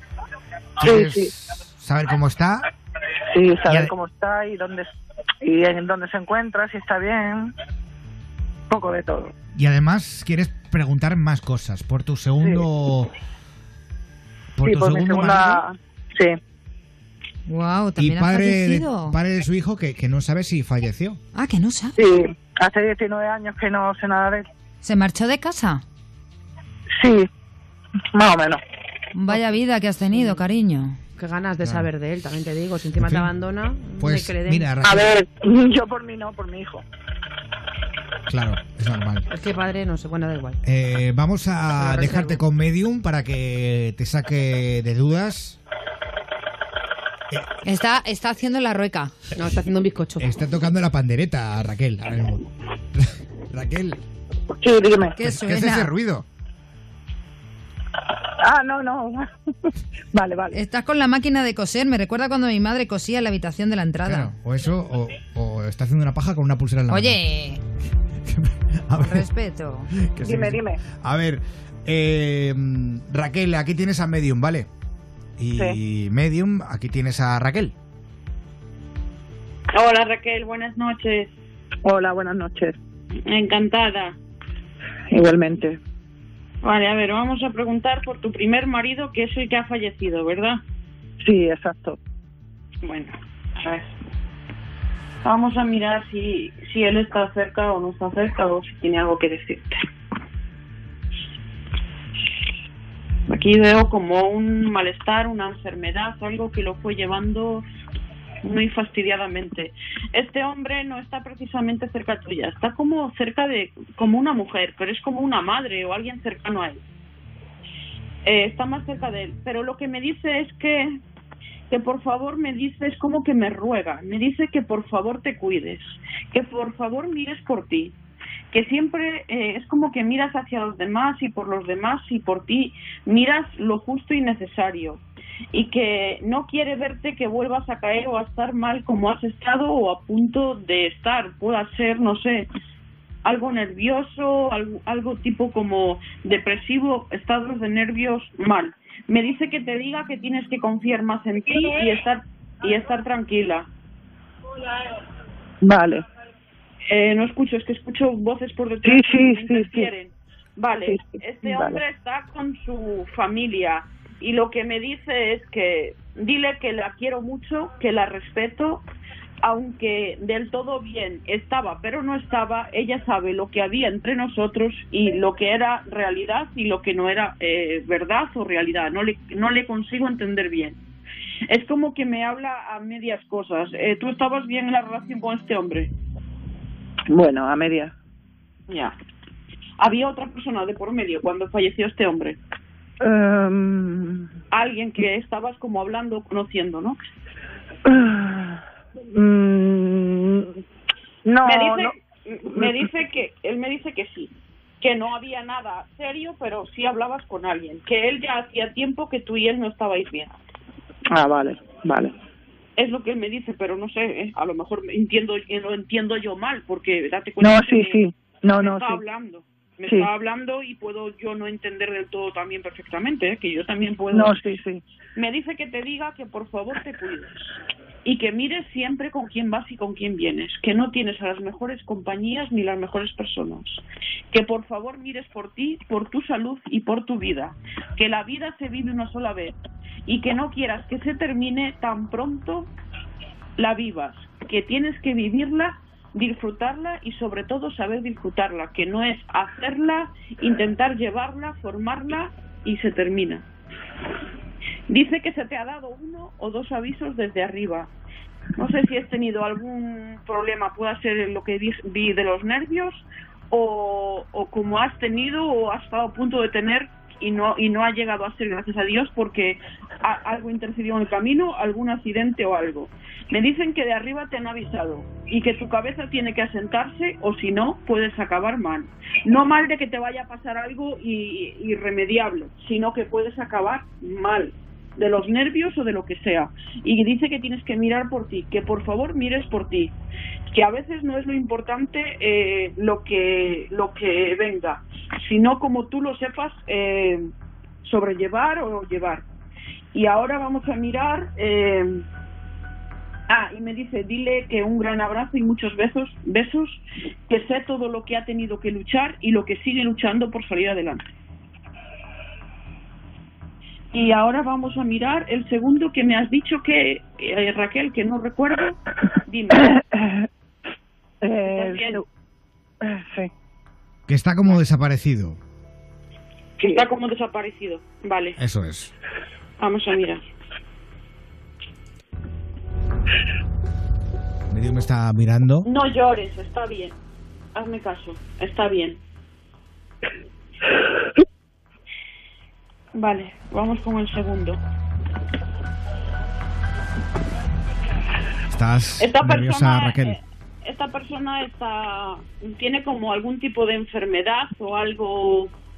Sí, ¿Quieres sí. saber cómo está? Sí, Y saber ade- cómo está y dónde y en dónde se encuentra, si está bien. Un poco de todo. Y además quieres preguntar más cosas por tu segundo. Por sí, tu por mi segundo marido segunda. Sí, Wow, y también ha padre de, fallecido. padre de su hijo que, que no sabe si falleció. Ah, que no sabe. sí. Hace 19 años que no sé nada de él. ¿Se marchó de casa? Sí, más o menos. Vaya vida que has tenido, cariño. Qué ganas de Claro. saber de él, también te digo. Si Ah. encima En fin, te abandona, Pues me creden. mira, A Raquel, ver, yo por mí no, por mi hijo. claro, es normal. Es que padre, no sé, bueno, da igual. Eh, vamos Pero a reservo. dejarte con Medium para que te saque de dudas. Está, está haciendo la rueca. No, está haciendo un bizcocho. Está tocando la pandereta, Raquel. ahora mismo. Raquel, Sí, dígame. ¿Qué ¿qué es ese suena? ruido? Ah, no, no. vale, vale. Estás con la máquina de coser. Me recuerda cuando mi madre cosía en la habitación de la Claro, entrada. o eso, o, o está haciendo una paja con una pulsera en la Oye, mano. A con ver. respeto. Que Eh, sí, Dime, que sí. dime. A ver, eh, Raquel, aquí tienes a Medium, ¿vale? Y Sí. Medium, aquí tienes a Raquel. Hola Raquel, buenas noches. Hola, buenas noches. Encantada. Igualmente. Vale, a ver, vamos a preguntar por tu primer marido, que es el que ha fallecido, ¿verdad? Sí, exacto. Bueno, a ver. Vamos a mirar si, si él está cerca o no está cerca o si tiene algo que decirte. Aquí veo como un malestar, una enfermedad, algo que lo fue llevando muy fastidiadamente. Este hombre no está precisamente cerca tuya, está como cerca de, como una mujer, pero es como una madre o alguien cercano a él. Eh, está más cerca de él, pero lo que me dice es que que por favor me dice, es como que me ruega, me dice que por favor te cuides, que por favor mires por ti, que siempre eh, es como que miras hacia los demás y por los demás y por ti, miras lo justo y necesario y que no quiere verte que vuelvas a caer o a estar mal como has estado o a punto de estar, pueda ser, no sé, algo nervioso, algo, algo tipo como depresivo, estados de nervios mal. Me dice que te diga que tienes que confiar más en ti y estar y estar tranquila. Vale. Eh, no escucho, es que escucho voces por detrás. Sí, que sí, me sí, interfieren. Vale, Sí, sí, este vale. hombre está con su familia y lo que me dice es que dile que la quiero mucho, que la respeto, aunque del todo bien estaba, pero no estaba, ella sabe lo que había entre nosotros y lo que era realidad y lo que no era eh, verdad o realidad. No le, no le consigo entender bien. Es como que me habla a medias cosas. Eh, ¿Tú estabas bien en la relación con este hombre? Bueno, a media. Ya. Había otra persona de por medio cuando falleció este hombre. Em, Alguien que estabas como hablando, conociendo, ¿no? mm, no, me dice, no. me dice que él me dice que sí que no había nada serio pero sí hablabas con alguien que él ya hacía tiempo que tú y él no estabais bien Ah, vale, vale. es lo que él me dice pero no sé eh, a lo mejor me entiendo eh, lo entiendo yo mal porque date No, cuenta sí, que sí. No, me no, está sí. hablando me Sí. está hablando y puedo yo no entender del todo también perfectamente eh, que yo también puedo No, sí, sí. me dice que te diga que por favor te cuides y que mires siempre con quién vas y con quién vienes, que no tienes a las mejores compañías ni las mejores personas, que por favor mires por ti, por tu salud y por tu vida, que la vida se vive una sola vez y que no quieras que se termine tan pronto la vivas, que tienes que vivirla, disfrutarla y sobre todo saber disfrutarla, que no es hacerla, intentar llevarla, formarla Eh, y se termina. Dice que se te ha dado uno o dos avisos desde arriba. No sé si has tenido algún problema, pueda ser lo que di- vi de los nervios o, o como has tenido o has estado a punto de tener y no y no ha llegado a ser gracias a Dios porque a- algo intercedió en el camino, algún accidente o algo. Me dicen que de arriba te han avisado y que tu cabeza tiene que asentarse o si no puedes acabar mal. No mal de que te vaya a pasar algo i- irremediable, sino que puedes acabar mal de los nervios o de lo que sea. Y dice que tienes que mirar por ti, que por favor mires por ti, que a veces no es lo importante eh, lo que lo que venga, sino como tú lo sepas eh, sobrellevar o llevar. Y ahora vamos a mirar. eh, Ah, y me dice, dile que un gran abrazo y muchos besos, besos, que sé todo lo que ha tenido que luchar y lo que sigue luchando por salir adelante. Y ahora vamos a mirar el segundo que me has dicho que, eh, Raquel, que no recuerdo. Dime. Eh, También. sí. Que está como desaparecido. Que está como desaparecido. Vale, Eso es. vamos a mirar. Medio me está mirando. No llores, está bien. Hazme caso, está bien. Vale, vamos con el segundo. Estás Esta nerviosa, persona, Raquel. eh, esta persona está tiene como algún tipo de enfermedad o algo